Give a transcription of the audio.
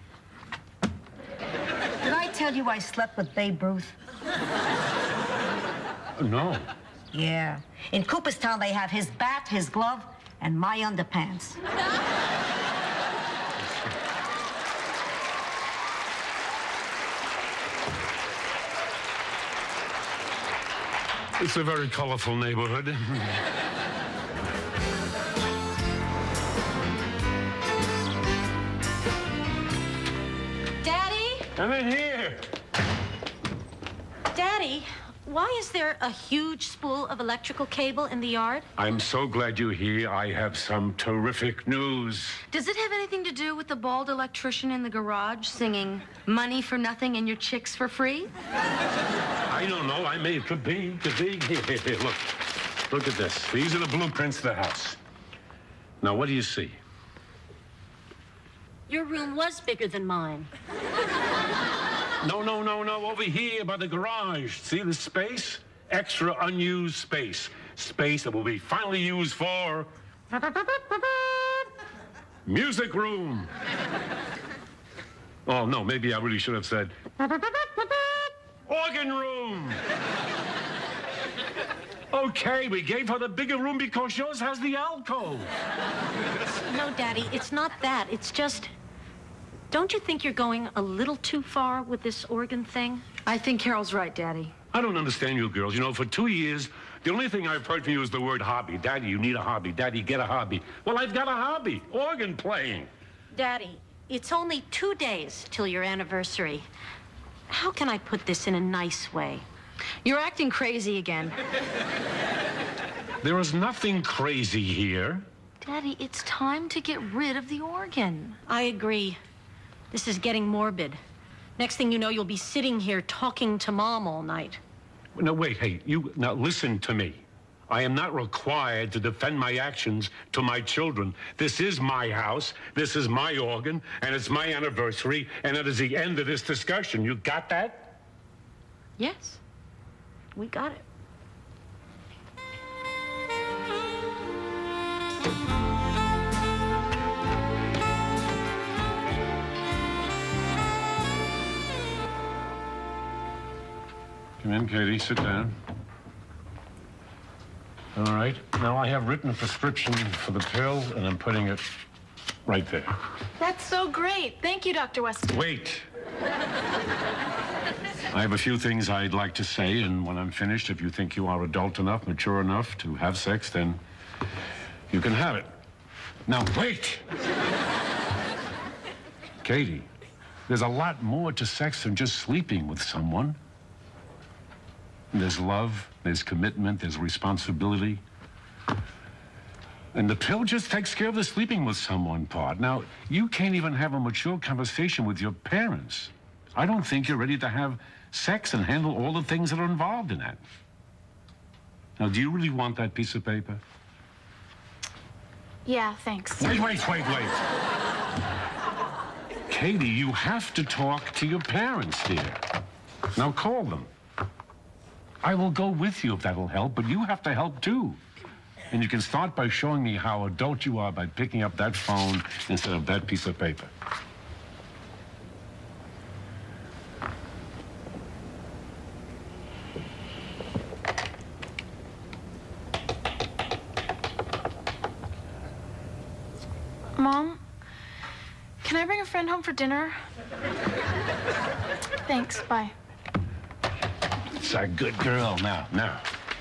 Did I tell you I slept with Babe Ruth? No. Yeah. In Cooperstown, they have his bat, his glove, and my underpants. It's a very colorful neighborhood. Daddy? Come in here. Daddy, why is there a huge spool of electrical cable in the yard? I'm so glad you're here. I have some terrific news. Does it have anything to do with the bald electrician in the garage singing money for nothing and your chicks for free? I don't know. I may. It could be. Could be. Here, here, here. Look. Look at this. These are the blueprints of the house. Now, what do you see? Your room was bigger than mine. No, no, no, no. Over here by the garage. See the space? Extra unused space. Space that will be finally used for. Music room. Oh, no, maybe I really should have said. Organ room. Okay, we gave her the bigger room because yours has the alcove. No, Daddy, it's not that. It's just. Don't you think you're going a little too far with this organ thing? I think Carol's right, Daddy. I don't understand you girls. You know, for two years, the only thing I've heard from you is the word hobby. Daddy, you need a hobby. Daddy, get a hobby. Well, I've got a hobby organ playing. Daddy, it's only two days till your anniversary. How can I put this in a nice way? You're acting crazy again. There is nothing crazy here. Daddy, it's time to get rid of the organ. I agree. This is getting morbid. Next thing you know, you'll be sitting here talking to Mom all night. No, wait, hey, you now listen to me. I am not required to defend my actions to my children. This is my house, this is my organ, and it's my anniversary, and it is the end of this discussion. You got that? Yes, we got it. Come in, Katie. Sit down. All right. Now I have written a prescription for the pill, and I'm putting it right there. That's so great. Thank you, Dr. Weston. Wait. I have a few things I'd like to say, and when I'm finished, if you think you are adult enough, mature enough to have sex, then you can have it. Now, wait! Katie, there's a lot more to sex than just sleeping with someone. There's love, there's commitment, there's responsibility. And the pill just takes care of the sleeping with someone part. Now, you can't even have a mature conversation with your parents. I don't think you're ready to have sex and handle all the things that are involved in that. Now, do you really want that piece of paper? Yeah, thanks. Wait, wait, wait, wait. Katie, you have to talk to your parents, dear. Now call them. I will go with you if that'll help, but you have to help too. And you can start by showing me how adult you are by picking up that phone instead of that piece of paper. Mom, can I bring a friend home for dinner? Thanks. Bye. A good girl. Now, now,